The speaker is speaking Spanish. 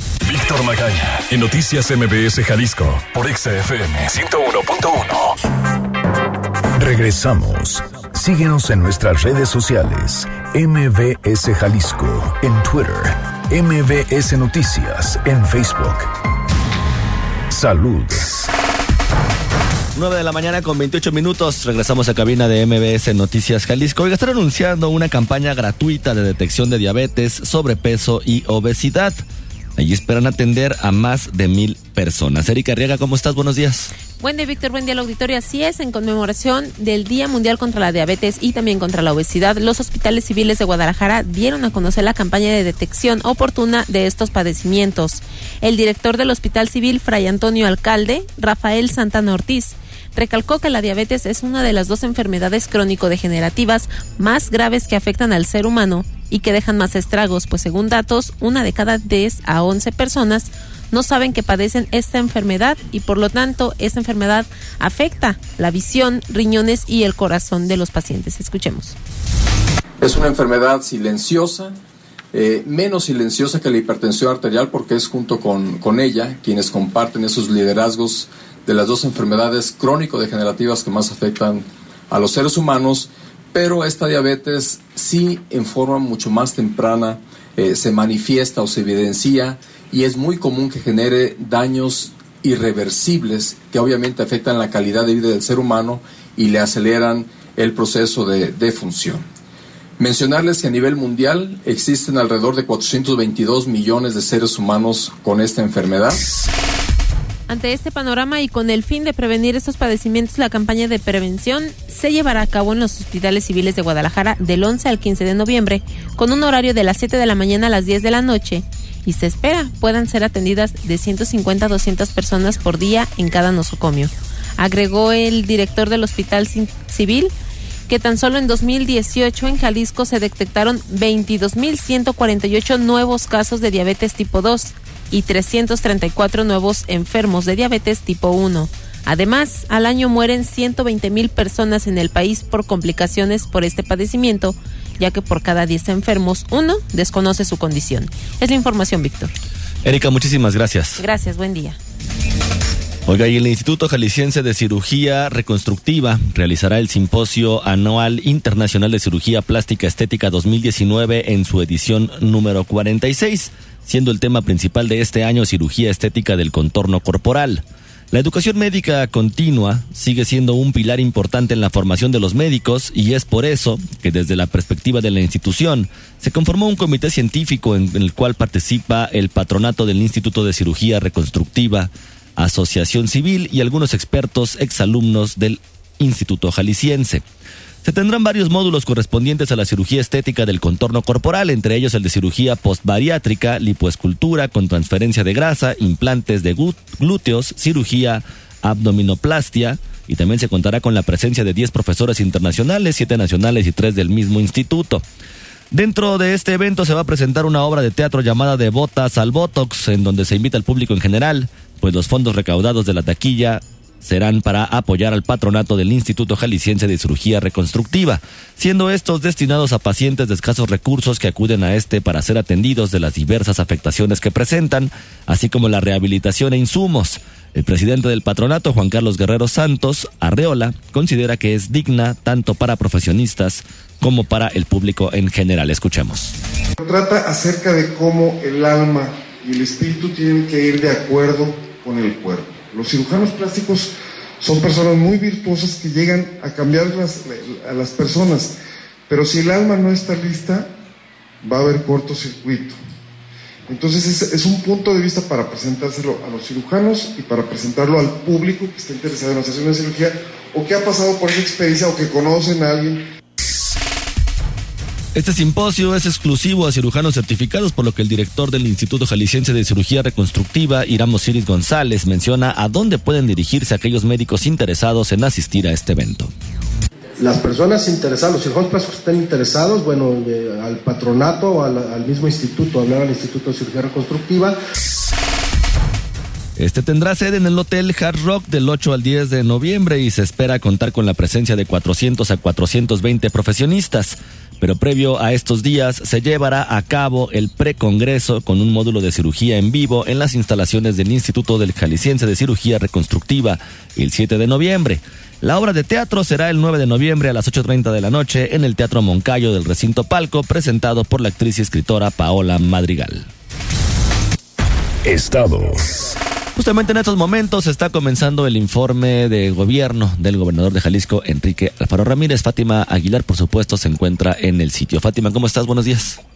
Víctor Magaña, en Noticias MBS Jalisco, por XFM 101.1. Regresamos. Síguenos en nuestras redes sociales. MBS Jalisco en Twitter. MBS Noticias en Facebook. Salud. 9 de la mañana con 28 minutos. Regresamos a cabina de MBS Noticias Jalisco. Hoy están anunciando una campaña gratuita de detección de diabetes, sobrepeso y obesidad. Allí esperan atender a más de mil personas. Erika Arriaga, ¿cómo estás? Buenos días. Buen día, Víctor. Buen día al auditorio. Así es, en conmemoración del Día Mundial contra la Diabetes y también contra la Obesidad, los hospitales civiles de Guadalajara dieron a conocer la campaña de detección oportuna de estos padecimientos. El director del Hospital Civil, Fray Antonio Alcalde, Rafael Santana Ortiz, recalcó que la diabetes es una de las dos enfermedades crónico-degenerativas más graves que afectan al ser humano y que dejan más estragos, pues según datos, una de cada 10 a 11 personas no saben que padecen esta enfermedad y por lo tanto esta enfermedad afecta la visión, riñones y el corazón de los pacientes. Escuchemos. Es una enfermedad silenciosa, eh, menos silenciosa que la hipertensión arterial porque es junto con, con ella quienes comparten esos liderazgos de las dos enfermedades crónico-degenerativas que más afectan a los seres humanos, pero esta diabetes sí en forma mucho más temprana eh, se manifiesta o se evidencia y es muy común que genere daños irreversibles que obviamente afectan la calidad de vida del ser humano y le aceleran el proceso de, de función. Mencionarles que a nivel mundial existen alrededor de 422 millones de seres humanos con esta enfermedad. Ante este panorama y con el fin de prevenir estos padecimientos, la campaña de prevención se llevará a cabo en los hospitales civiles de Guadalajara del 11 al 15 de noviembre, con un horario de las 7 de la mañana a las 10 de la noche, y se espera puedan ser atendidas de 150 a 200 personas por día en cada nosocomio. Agregó el director del Hospital Civil que tan solo en 2018 en Jalisco se detectaron 22.148 nuevos casos de diabetes tipo 2 y 334 nuevos enfermos de diabetes tipo 1. Además, al año mueren 120 mil personas en el país por complicaciones por este padecimiento, ya que por cada 10 enfermos, uno desconoce su condición. Es la información, Víctor. Erika, muchísimas gracias. Gracias, buen día. Oiga, y el Instituto Jalisciense de Cirugía Reconstructiva realizará el Simposio Anual Internacional de Cirugía Plástica Estética 2019 en su edición número 46 siendo el tema principal de este año cirugía estética del contorno corporal. La educación médica continua sigue siendo un pilar importante en la formación de los médicos y es por eso que desde la perspectiva de la institución se conformó un comité científico en el cual participa el patronato del Instituto de Cirugía Reconstructiva, Asociación Civil y algunos expertos exalumnos del Instituto Jalisciense. Se tendrán varios módulos correspondientes a la cirugía estética del contorno corporal, entre ellos el de cirugía postbariátrica, lipoescultura con transferencia de grasa, implantes de glúteos, cirugía abdominoplastia, y también se contará con la presencia de 10 profesores internacionales, 7 nacionales y 3 del mismo instituto. Dentro de este evento se va a presentar una obra de teatro llamada De Botas al Botox, en donde se invita al público en general, pues los fondos recaudados de la taquilla serán para apoyar al patronato del Instituto Jalisciense de Cirugía Reconstructiva, siendo estos destinados a pacientes de escasos recursos que acuden a este para ser atendidos de las diversas afectaciones que presentan, así como la rehabilitación e insumos. El presidente del patronato, Juan Carlos Guerrero Santos, Arreola, considera que es digna tanto para profesionistas como para el público en general. Escuchemos. Trata acerca de cómo el alma y el espíritu tienen que ir de acuerdo con el cuerpo. Los cirujanos plásticos son personas muy virtuosas que llegan a cambiar a las personas, pero si el alma no está lista, va a haber cortocircuito. Entonces es, un punto de vista para presentárselo a los cirujanos y para presentarlo al público que está interesado en hacer una cirugía o que ha pasado por esa experiencia o que conocen a alguien Este simposio es exclusivo a cirujanos certificados, por lo que el director del Instituto Jalisciense de Cirugía Reconstructiva, Iramo Osiris González, menciona a dónde pueden dirigirse aquellos médicos interesados en asistir a este evento. Las personas interesadas, los cirujanos plásticos que estén interesados, bueno, eh, al patronato o al, al mismo instituto, hablar al Instituto de Cirugía Reconstructiva. Este tendrá sede en el Hotel Hard Rock del 8 al 10 de noviembre y se espera contar con la presencia de 400 a 420 profesionistas. Pero previo a estos días se llevará a cabo el precongreso con un módulo de cirugía en vivo en las instalaciones del Instituto del Jalisciense de Cirugía Reconstructiva el 7 de noviembre. La obra de teatro será el 9 de noviembre a las 8.30 de la noche en el Teatro Moncayo del Recinto Palco, presentado por la actriz y escritora Paola Madrigal. Estados. Justamente en estos momentos está comenzando el informe de gobierno del gobernador de Jalisco, Enrique Alfaro Ramírez. Fátima Aguilar, por supuesto, se encuentra en el sitio. Fátima, ¿cómo estás? Buenos días.